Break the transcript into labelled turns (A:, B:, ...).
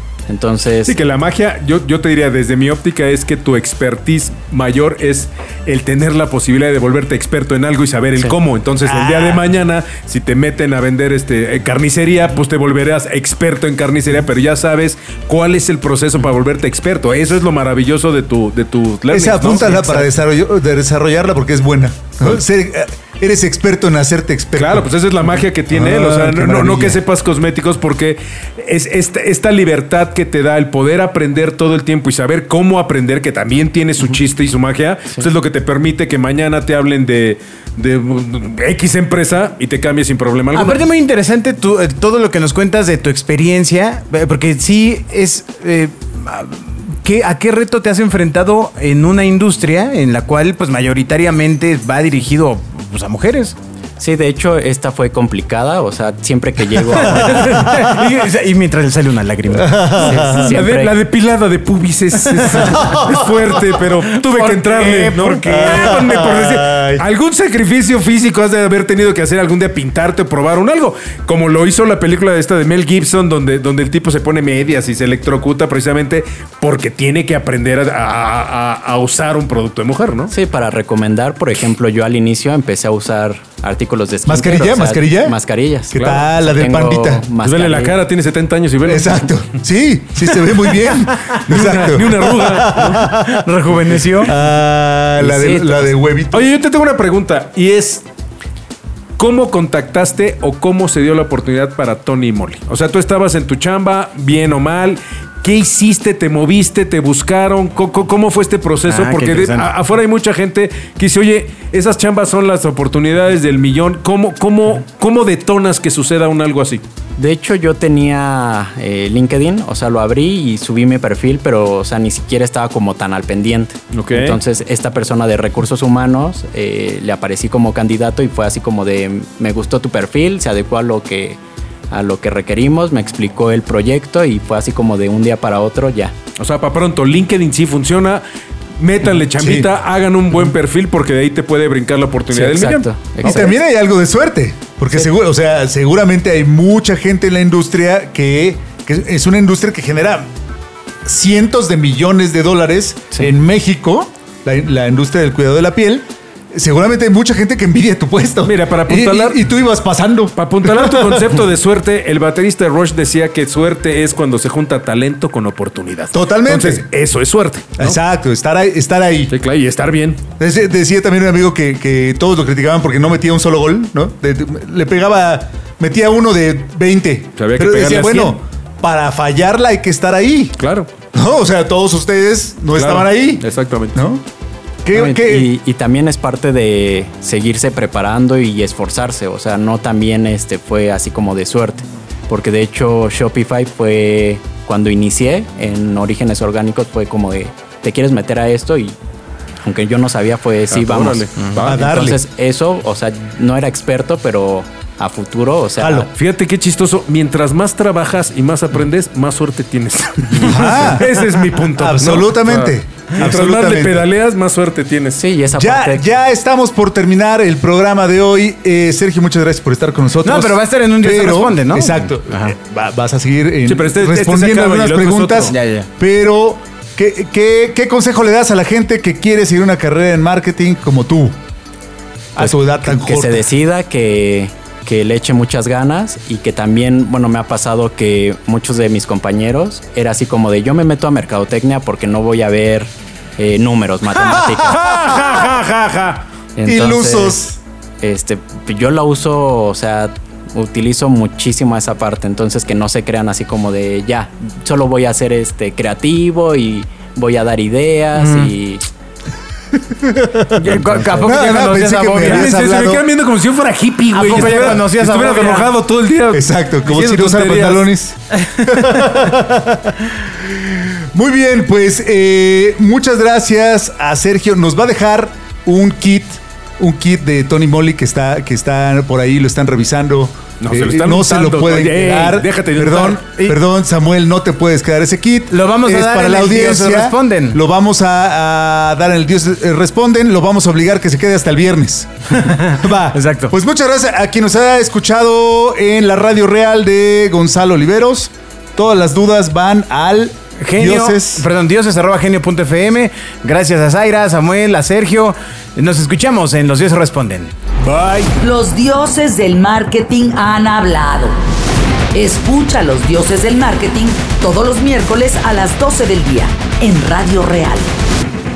A: Entonces,
B: Sí, que la magia, yo, yo te diría, desde mi óptica, es que tu expertise mayor es el tener la posibilidad de volverte experto en algo y saber el cómo. Entonces, el día de
C: Ah.
B: mañana, si te meten a vender este eh, carnicería, pues te volverás experto en carnicería, pero ya sabes cuál es el proceso para volverte experto. Eso es lo maravilloso de tu, de tu learning,
C: Esa
B: ¿no?
C: apúntala
B: Exacto.
C: para desarrollo- de desarrollarla porque es buena. ¿no? Ser- eh, eres experto en hacerte experto.
B: Claro, pues esa es la magia que tiene él. O
C: Ah,
B: sea,
C: qué
B: no, no- no
C: maravilla.
B: que sepas cosméticos, porque es esta, esta libertad que te da el poder aprender todo el tiempo y saber cómo aprender, que también tiene su chiste y su magia, eso es lo que te permite que mañana te hablen de, de X empresa y te cambies sin problema alguno.
D: Aparte muy interesante tu- eh, todo lo que nos cuentas de tu experiencia, eh, porque sí es... eh, a- ¿qué- ¿A qué reto te has enfrentado en una industria en la cual pues mayoritariamente va dirigido pues, a mujeres?
A: sí, de hecho, esta fue complicada. O sea, siempre que llego a-
D: y, y mientras le sale una lágrima.
A: sí,
B: la, de-
A: Ah, siempre-
B: la depilada de pubis es, es- es fuerte, pero tuve
D: ¿Por
B: que
D: qué?
B: entrarle. ¿no?
D: ¿Por qué?
B: Ah, ponme por decir,
C: Ay.
B: algún sacrificio físico has de haber tenido que hacer algún día pintarte o probar un algo. Como lo hizo la película esta de Mel Gibson, donde, donde el tipo se pone medias y se electrocuta precisamente porque tiene que aprender a, a- a- a usar un producto de mujer, ¿no?
A: Sí, para recomendar, por ejemplo, yo al inicio empecé a usar artículos de skincare,
C: ¿Mascarilla? ¿Mascarilla?
A: Mascarillas.
C: ¿Qué tal? La de
A: tengo
C: Pandita.
B: Pues vele la
A: mascarilla.
B: cara, tiene 70 años y vele.
C: Exacto. Sí, sí se ve muy bien. Exacto.
B: Ni una arruga.
D: Rejuveneció.
C: Ah, la, de,
A: Sí,
C: la de huevito.
B: Oye, yo te tengo una pregunta y es ¿cómo contactaste o cómo se dio la oportunidad para Tony y Molly? O sea, tú estabas en tu chamba, bien o mal, ¿qué hiciste? ¿Te moviste? ¿Te buscaron? Co- co- ¿Cómo, fue este proceso?
D: Ah, qué
B: Porque de-
D: interesante.
B: a- afuera hay mucha gente que dice, oye, esas chambas son las oportunidades del millón. ¿Cómo, cómo, cómo detonas que suceda un algo así?
A: De hecho, yo tenía eh, LinkedIn, o sea, lo abrí y subí mi perfil, pero, o sea, ni siquiera estaba como tan al pendiente.
B: Ok.
A: Entonces, esta persona de recursos humanos eh, le aparecí como candidato y fue así como de, me gustó tu perfil, se adecuó a lo que a lo que requerimos, me explicó el proyecto y fue así como de un día para otro ya.
B: O sea, para pronto, LinkedIn sí funciona. Métanle chambita, hagan un buen perfil porque de ahí te puede brincar la oportunidad
A: Sí,
B: del
A: exacto,
B: millón.
C: Y
A: exacto.
C: también hay algo de suerte, porque seguro, o sea, seguramente hay mucha gente en la industria que, que es una industria que genera cientos de millones de dólares en México, la, la industria del cuidado de la piel. Seguramente hay mucha gente que envidia tu puesto.
B: Mira, para
C: Y-
B: apuntalar-
C: Y, y tú ibas pasando.
B: Para apuntalar tu concepto de suerte, el baterista de Rush decía que suerte es cuando se junta talento con oportunidad.
C: Totalmente.
B: Entonces, eso es suerte. ¿no?
C: Exacto, estar ahí. Estar ahí.
B: Sí, claro, y estar bien.
C: Dece- Decía también un amigo que, que todos lo criticaban porque no metía un solo gol, ¿no? De- de- le pegaba, metía uno de 20.
B: O sea, había que
C: pero
B: pegarle
C: decía,
B: a
C: bueno, para fallarla hay que estar ahí.
B: Claro.
C: No, o sea, todos ustedes no
B: Claro,
C: Pues estaban ahí,
B: Exactamente.
C: ¿no? ¿Qué,
A: Exactamente,
C: qué-
A: Y, y también es parte de seguirse preparando y esforzarse. O sea, no también este, fue así como de suerte. Porque de hecho Shopify fue cuando inicié en Orígenes Orgánicos fue como de, te quieres meter a esto y aunque yo no sabía, fue sí,
B: Ah,
A: vamos. Mm.
B: órale, va.
C: A darle.
A: Entonces, eso, o sea, no era experto, pero a futuro, o sea,
C: Jalo.
B: Fíjate qué chistoso. Mientras más trabajas y más aprendes, más suerte tienes.
C: Ajá.
B: Ese es mi punto. ¿no?
C: Ah. Absolutamente.
B: O sea, mientras más
C: Absolutamente.
B: le pedaleas, más suerte tienes.
A: sí, y esa
C: Ya,
A: parte.
C: ya estamos por terminar el programa de hoy. Eh, Sergio, muchas gracias por estar con nosotros.
D: No, pero va a estar en un día se
C: Pero-
D: responde, ¿no?
C: Exacto. Eh, va- vas a seguir en-
B: Sí, pero este- este se
C: respondiendo
B: acaba y
C: algunas
B: el otro es
C: preguntas.
B: otro.
D: Ya, ya.
C: Pero, ¿qué, qué, qué consejo le das a la gente que quiere seguir una carrera en marketing como tú? A
A: Pues,
C: tu edad tan
A: que
C: corta.
A: se decida, que, que le eche muchas ganas y que también, bueno, me ha pasado que muchos de mis compañeros era así como de yo me meto a mercadotecnia porque no voy a ver eh, números, matemáticas. Entonces,
C: Ilusos.
A: Este, yo la uso, o sea, utilizo muchísimo esa parte, entonces que no se crean así como de ya, solo voy a ser este creativo y voy a dar ideas y
D: ¿A poco
C: Nada,
D: ya
C: nada,
D: conocías
C: pensé
D: a
C: que
D: Bob?
C: me-
D: Ya
C: habías
B: Se, se me
C: hablado.
B: quedan viendo como si yo fuera hippie,
D: ¿A
B: güey.
D: poco ya
B: Estuviera-
D: conocías a
B: Estuviera
D: Bobia?
B: enojado todo el día.
C: Exacto, como si
B: diciendo
C: no usara
B: tonterías.
C: pantalones. Muy bien, pues eh, muchas gracias a Sergio. Nos va a dejar un kit, un kit de Tony Moly que está, que está por ahí, lo están revisando. Eh,
B: No, se lo están
C: no se lo
B: untando,
C: pueden
B: Toño. Ey,
C: quedar.
B: déjate de
C: perdón,
B: untar.
D: Y-
C: perdón, Samuel, no te puedes quedar ese kit.
D: Lo vamos a dar en el Dios Responden.
C: Lo vamos a, a dar en el Dios eh, Responden. Lo vamos a obligar que se quede hasta el viernes. Va.
D: Exacto.
C: Pues muchas gracias a quien nos ha escuchado en la radio real de Gonzalo Oliveros. Todas las dudas van al
D: Genio,
C: Dioses.
D: perdón, dioses arroba genio.fm. Gracias a Zaira, a Samuel, a Sergio. Nos escuchamos en Los Dioses Responden.
E: Los dioses del marketing han hablado. Escucha a los dioses del marketing todos los miércoles a las 12 del día en Radio Real.